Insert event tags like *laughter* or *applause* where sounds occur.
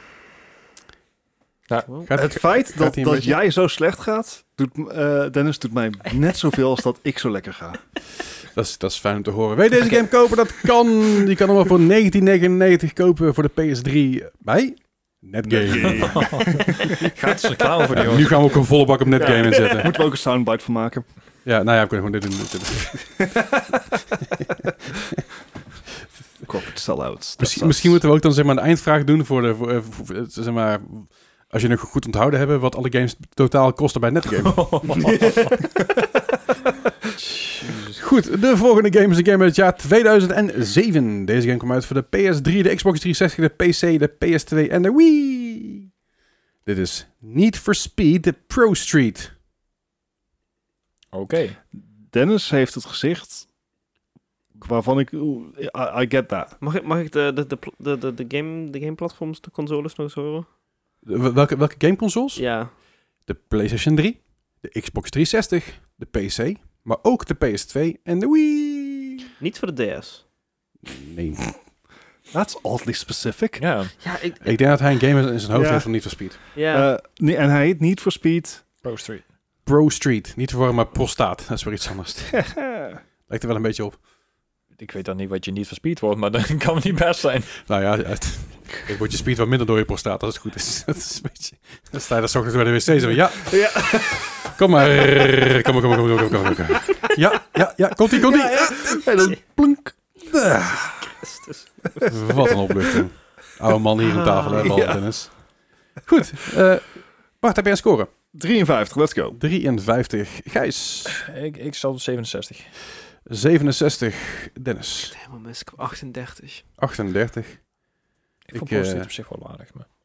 Gaat, Het feit gaat hij Oh. dat, dat een beetje- jij zo slecht gaat, doet, m- eh, Dennis, doet mij net zoveel als dat ik zo lekker ga. Dat is, dat is fijn om te horen. Wil je deze game kopen? Dat kan. Je kan hem al *laughs* voor 1999 kopen voor de PS3 bij Dus Netgame. Gaat ze reclame *laughs* voor die Ja, jongen. nu gaan we ook een volle bak op Netgame inzetten. *laughs* Moeten we ook een soundbite van maken. Ja, nou ja, we kunnen gewoon dit doen. Corporate sell-outs. Dat Misschien, sounds- misschien moeten we ook dan zeg maar een eindvraag doen voor de... Voor, eh, voor- voor- zeg maar, als je nog goed onthouden hebben wat alle games totaal kosten bij Netgame. *laughs* Goed, de volgende game is een game uit het jaar 2007. Deze game kwam uit voor de PS3, de Xbox 360, de PC, de PS2 en de Wii. Dit is Need for Speed, de Pro Street. Oké. Dennis heeft het gezicht waarvan ik... oeh, I, I get that. *laughs* Mag ik, mag ik de, de, de, pl- de, de, de game, de gameplatforms, de consoles nog eens horen? De- Welke, welke gameconsoles? Ja. De PlayStation 3, de Xbox 360, de PC, maar ook de PS2 en de Wii. Niet voor de DS. Nee. That's oddly specific. Ja. Ja, ik... Ik denk dat hij een game in zijn hoofd Ja. heeft van Need for Speed. Ja. *laughs* Eh, nee, en hij heet Need for Speed. Pro Street. Pro Street. Niet te verwarren, maar prostaat. Dat is weer iets anders. Lijkt er wel een beetje op. Ik weet dan niet wat je niet verspied wordt, maar dat *laughs* kan niet best zijn. Nou ja, het, ik word je speed wat minder door je prostaat als het goed is. *laughs* Dat is een beetje... Dan sta je daar 's ochtends bij de wc en zo. Ja, ja. *laughs* kom maar. Kom maar, kom maar, kom maar, kom maar. Kom maar. Ja, ja, ja. Komt-ie, komt-ie. En dan plunk. Wat een opluchting. Oude man hier aan tafel, hè, Ah, Bal ja. Dennis. Goed. eh Bart, heb jij een score? *laughs* 53, let's go. 53. Gijs. Ik, ik zal op 67. 67. Dennis. Helemaal mis. Ik heb *laughs* 38. 38. Ik vond Ik, Pro Street eh, op zich wel aardig. Maar...